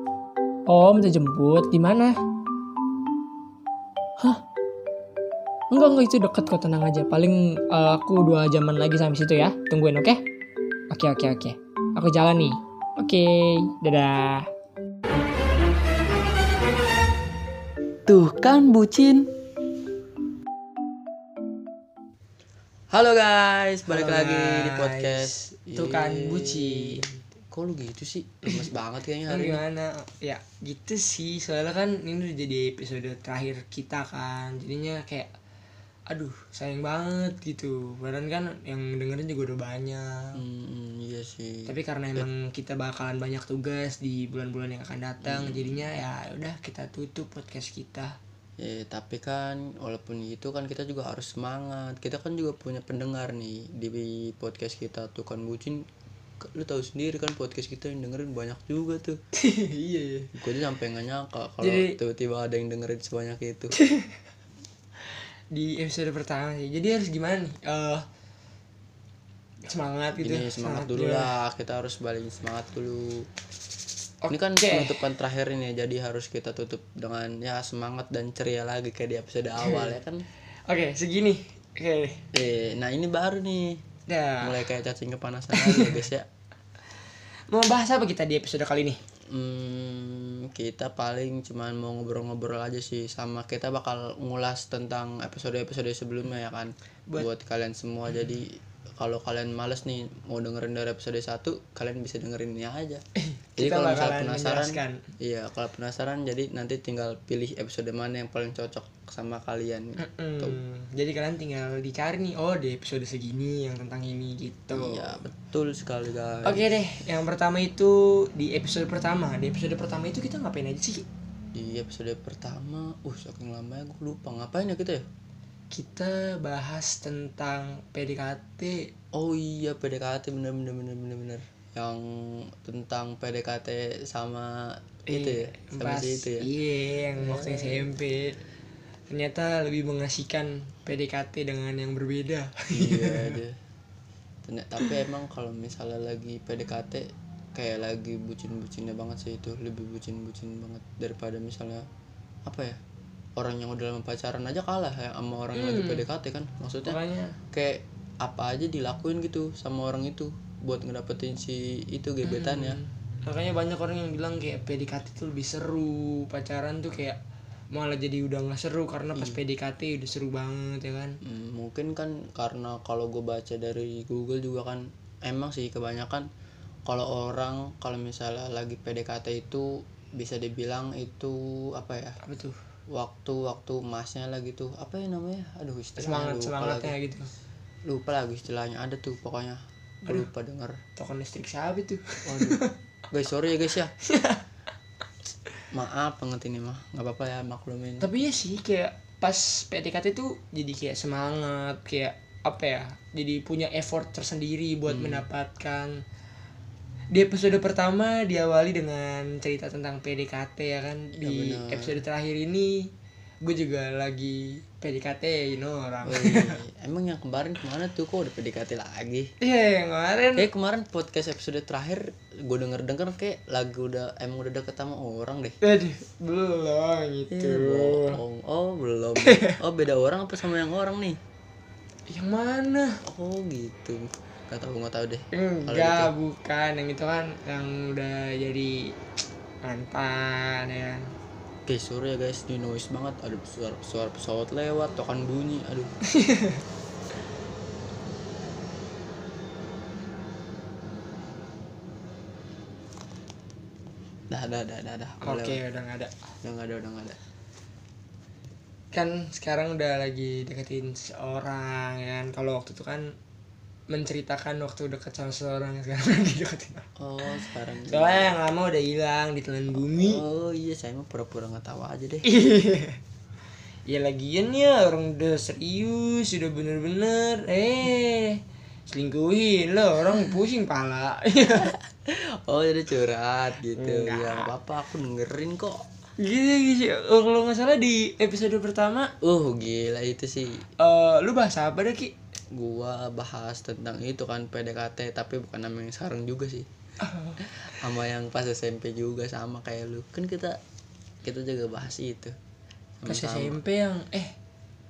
Om minta jemput, di mana? Hah? Enggak, enggak itu deket kok, tenang aja. Paling eh, aku dua jaman lagi sampai situ ya. Tungguin, oke? Oke, oke, oke. Aku jalan nih. Oke, dadah. Tuh kan bucin. Halo guys, balik Halo, lagi di guys. podcast. Tuh kan Yeay. bucin. Kok lu gitu sih? Lemes banget kayaknya hari ini. gimana? Ya gitu sih, soalnya kan ini udah jadi episode terakhir kita kan. Jadinya kayak aduh sayang banget gitu. Padahal kan yang dengerin juga udah banyak. Hmm, iya sih. Tapi karena emang kita bakalan banyak tugas di bulan-bulan yang akan datang, Iya. jadinya ya udah kita tutup podcast kita. Eh, tapi kan walaupun gitu kan kita juga harus semangat. Kita kan juga punya pendengar nih di podcast kita tuh kan bucin. Ke- Lu tahu sendiri kan podcast kita yang dengerin banyak juga tuh. iya. Gue tuh sampai nggak nyangka kalau Jadi- tiba-tiba ada yang dengerin sebanyak itu. Di episode pertama sih. Jadi harus gimana nih? Eh, semangat gitu. Ini semangat dulu lah, kita harus balikin semangat dulu. Ini kan Oke. penutupan terakhir ini ya, jadi harus kita tutup dengan ya semangat dan ceria lagi kayak di episode awal ya kan. Oke, segini. Oke. Nah, Eh, nah ini baru nih, Dah. mulai kayak cacing kepanasan lagi ya guys ya. Mau bahas apa kita di episode kali ini? Hmm, kita paling cuman mau ngobrol-ngobrol aja sih sama kita bakal ngulas tentang episode-episode sebelumnya ya kan. Buat, Buat- kalian semua jadi kalau kalian males nih mau dengerin dari episode 1, kalian bisa dengerin ini aja. jadi Kita kalau misal bakalan penasaran, menjelaskan. iya, kalau penasaran jadi nanti tinggal pilih episode mana yang paling cocok sama kalian. Mm, Jadi kalian tinggal dicari nih, oh di episode segini yang tentang ini gitu. Iya, betul sekali guys. Oke deh, yang pertama itu di episode pertama. Di episode pertama itu kita ngapain aja sih? Di episode pertama, uh saking lamanya gue lupa ngapain ya kita ya? Kita bahas tentang PDKT. Oh iya PDKT bener bener bener bener bener yang tentang PDKT sama itu ya sama bahas- si itu ya Iya, yang waktu SMP. Ternyata lebih mengasihkan PDKT dengan yang berbeda. iya dia. Ternyata- tapi emang kalau misalnya lagi PDKT kayak lagi bucin-bucinnya banget sih itu lebih bucin-bucin banget daripada misalnya apa ya orang yang udah lama pacaran aja kalah ya sama orang yang lagi Hmm. PDKT kan maksudnya Makanya kayak apa aja dilakuin gitu sama orang itu buat ngedapetin si itu Hmm. ya. gebetannya makanya banyak orang yang bilang kayak PDKT itu lebih seru pacaran tuh kayak malah jadi udah nggak seru karena pas PDKT udah seru banget ya kan Hmm, mungkin kan karena kalau gue baca dari Google juga kan emang sih kebanyakan kalau orang kalau misalnya lagi PDKT itu bisa dibilang itu apa ya apa tuh waktu-waktu emasnya lagi tuh apa ya namanya aduh istilahnya semangat lupa semangatnya lagi. gitu lupa lagi istilahnya ada tuh pokoknya Gua lupa denger token listrik siapa tuh waduh guys sorry ya guys ya maaf banget ini mah nggak apa-apa ya maklumin tapi ya sih kayak pas PDKT tuh jadi kayak semangat kayak apa ya jadi punya effort tersendiri buat mendapatkan di episode pertama diawali dengan cerita tentang PDKT ya kan di benar. episode terakhir ini gue juga lagi PDKT you know orang Woi, emang yang kemarin kemana tuh kok udah PDKT lagi Iya yang kemarin Kayak kemarin podcast episode terakhir gue denger denger kayak lagu udah emang udah deket sama orang deh. Aduh belum gitu Eh, bohong. Oh belum. Oh beda orang apa sama yang orang nih? Yang mana? Oh gitu. Gak tau gak tau deh. Enggak bukan yang itu kan yang udah jadi mantan ya kan Oke sorry ya guys di noise banget. Aduh suara suara pesawat lewat, tokan bunyi. Aduh. dah dah dah dah dah. Oke Udah lewat. udah nggak ada Udah nggak ada udah nggak ada. Kan sekarang udah lagi deketin seorang ya kan Kalau waktu itu kan menceritakan waktu deket sama seorang sekarang lagi deketin orang. Oh sekarang. soalnya yang lama udah hilang ditelan bumi Oh iya saya mah pura-pura nggak tahu aja deh. ya lagian ya orang udah serius udah bener-bener eh selingkuhin lo orang pusing pala Oh jadi curhat gitu. Enggak. Ya nggak apa-apa aku dengerin kok. gitu gitu Oh, kalau nggak salah di episode pertama Uh gila itu sih. eh lu bahas apa deh ki Gua bahas tentang itu kan PDKT tapi bukan nama yang sekarang juga sih. sama yang pas SMP juga sama kayak lu kan kita kita juga bahas itu pas Sama-sama. SMP yang eh